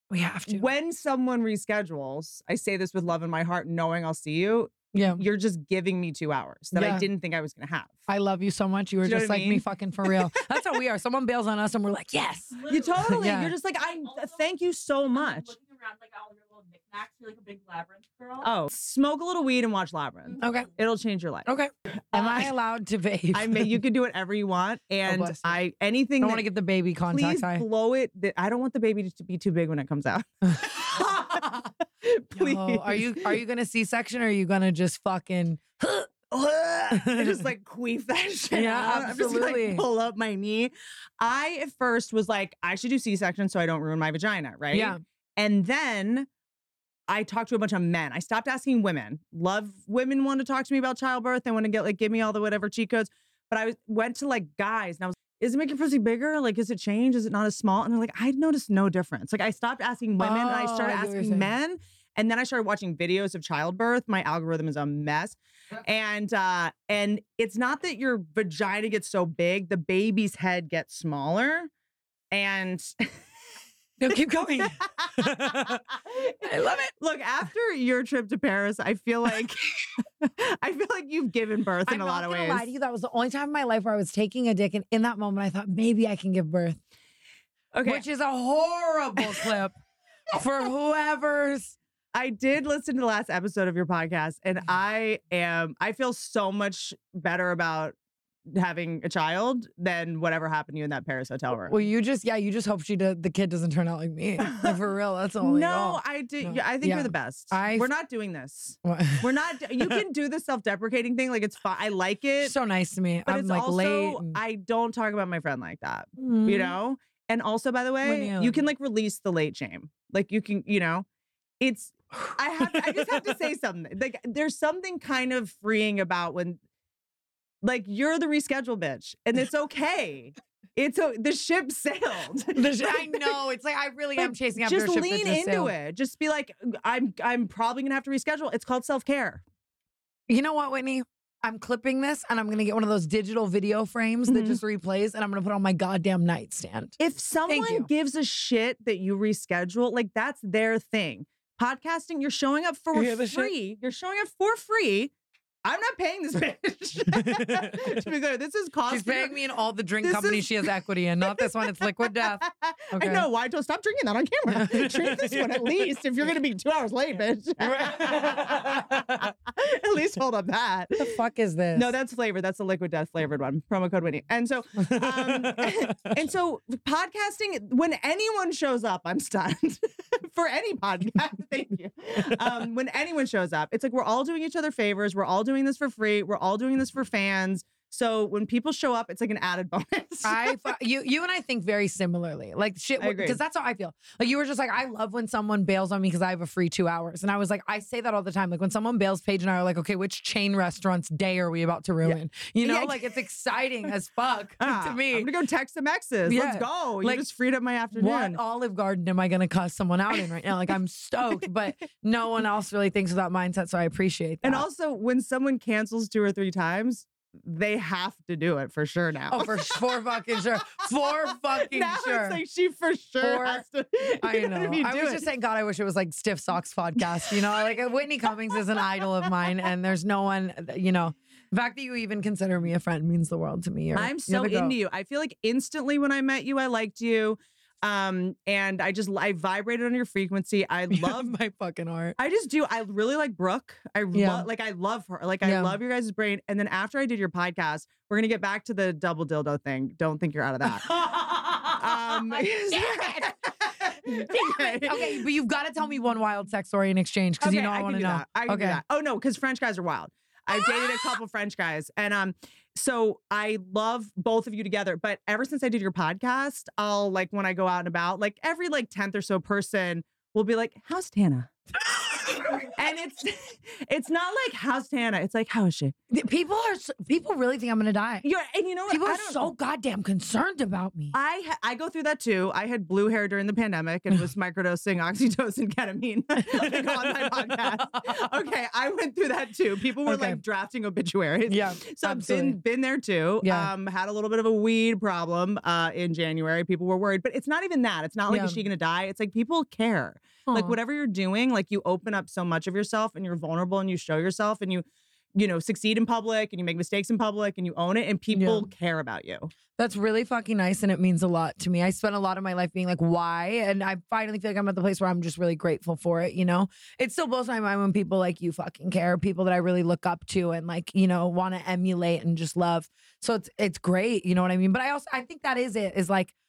We have to. when someone reschedules, I say this with love in my heart, knowing I'll see you, yeah. you're just giving me two hours that I Um Yeah. didn't think I was gonna have. I love you so much. You were Do you know just what I like me mean? fucking for real. That's how we are. Someone bails on us and we're like, yes. You totally. Yeah. You're just like I. Also, thank you so I'm, like, much. Looking around like all your little knickknacks, you're like a big labyrinth girl. Mm-hmm. Oh, smoke a little weed and watch Labyrinth. Okay. It'll change your life. Mm-hmm. Okay. Am I allowed to vape? I mean, you can do whatever you want, and bless you. I anything. don't that- want to get the baby please contacts. I blow it. That I don't want the baby to be too big when it comes out. please. Yo, are you are you gonna C section or are you gonna just fucking I just like queef that shit. Yeah, out. I'm just absolutely. like pull up my knee. I at first was like, I should do C-section so I don't ruin my vagina, right? Yeah. And then I talked to a bunch of men. I stopped asking women. Love women want to talk to me about childbirth. They want to get like give me all the whatever cheat codes. But I was, went to like guys and I was, is it making pussy bigger? Like, is it change? Is it not as small? And they're like, I noticed no difference. Like, I stopped asking women and I Oh, started I get what you're asking saying. men. And then I started watching videos of childbirth. My algorithm is a mess. And uh, and it's not that your vagina gets so big, the baby's head gets smaller. And No, keep going. I love it. Look, after your trip to Paris, I feel like I feel like you've given birth in I'm a lot not of gonna ways. lie to you. That was the only time in my life where I was taking a dick, and in that moment, I thought maybe I can give birth, Okay, which is a horrible clip for whoever's. I did listen to the last episode of your podcast, and Mm-hmm. I am I feel so much better about having a child than whatever happened to you in that Paris hotel room. Well, you just yeah, you just hope she did, the kid doesn't turn out like me. Like, for real, that's all. no, I do. No. yeah, I think Yeah. you're the best. I- We're not doing this. I, We're not. You can do the self-deprecating thing. Like it's fine. I like it, so nice to me. but I'm it's like also late. and- I don't talk about my friend like that. you Mm. know? And also, by the way, When you- you can like release the late shame. Like you can, you know, it's I have to, I just have to say something. Like there's something kind of freeing about when like you're the reschedule bitch and it's okay. It's o the ship sailed. The sh- I know it's like I really am Like, chasing after just a ship that lean just into sailed. it. Just be like, I'm I'm probably gonna have to reschedule. It's called self-care. You know what, Whitney? I'm clipping this and I'm gonna get one of those digital video frames that Mhm. just replays and I'm gonna put it on my goddamn nightstand. If someone you. gives a shit that you reschedule, like that's their thing. Podcasting, you're showing up for You hear the shit? free. You're showing up for free. I'm not paying this bitch. to be clear, this is cost. She's paying me in all the drink This companies is- she has equity in, not this one. It's Liquid Death. Okay. I know why. Don't stop drinking that on camera. Drink this one at least. If you're gonna be two hours late, bitch. at least hold up that. What the fuck is this? No, that's flavored. That's the liquid death flavored one. Promo code Whitney. And so, um, and so podcasting. When anyone shows up, I'm stunned. for any podcast. Thank you. Um, when anyone shows up, it's like we're all doing each other favors. We're all doing this for free. We're all doing this for fans. So when people show up, it's like an added bonus. I fu- you you and I think very similarly. Like shit, I agree. because that's how I feel. Like you were just like, I love when someone bails on me because I have a free two hours, and I was like, I say that all the time. Like when someone bails, Paige and I are like, okay, which chain restaurant's day are we about to ruin? You know, Yeah. like it's exciting as fuck Ah, to me. I'm gonna go text some exes. Yeah. Let's go. Like, you just freed up my afternoon. What Olive Garden am I going to cuss someone out in right now? Like I'm stoked, but no one else really thinks of that mindset, so I appreciate that. And also, when someone cancels two or three times, they have to do it for sure now. oh, for for fucking sure, for fucking now sure. it's like she for sure For- has to. I even know. if you I do was it. just saying, God, I wish it was like Stiff Socks podcast. You know, like uh, Whitney Cummings is an idol of mine, and there's no one. that- You know, the fact that you even consider me a friend means the world to me. You're- I'm you're so the goat. into you. I feel like instantly when I met you, I liked you. Um, and I just I vibrated on your frequency. I You love my fucking art. I just do. I really like Brooke. I Yeah. lo- like I love her. Like Yeah. I love your guys' brain. And then after I did your podcast, we're gonna get back to the double dildo thing. Don't think you're out of that. Um, Damn it. Damn it. okay. Okay, but you've got to tell me one wild sex story in exchange because you Okay, know I, can want to do know. that. I can do Okay. that. Oh no, because French guys are wild. I've dated a couple French guys, and um, so I love both of you together. But ever since I did your podcast, I'll like when I go out and about, like every like tenth or so person will be like, "How's Tana?" and it's it's not like "How's Tana?" It's like "How is she?" Th- People are s- people really think I'm gonna die. You're and you know what? People I are don't- so goddamn concerned about me. I ha- I go through that too. I had blue hair during the pandemic and was microdosing oxytocin, ketamine like, on my podcast. Okay, I went through that too. People were Okay. like drafting obituaries. yeah, So I've absolutely. been been there too. Yeah. Um, had a little bit of a weed problem uh, in January. People were worried, but it's not even that. It's not like is Yeah. she gonna die? It's like people care. Like Aw. whatever you're doing, like you open up so much of yourself and you're vulnerable and you show yourself and you, you know, succeed in public and you make mistakes in public and you own it and people care about you. That's really fucking nice and it means a lot to me. I spent a lot of my life being like, why? And I finally feel like I'm at the place where I'm just really grateful for it, you know? It still blows my mind when people like you fucking care, people that I really look up to and like, you know, want to emulate and just love. So it's it's great, you know what I mean? But I also I think that is it, is like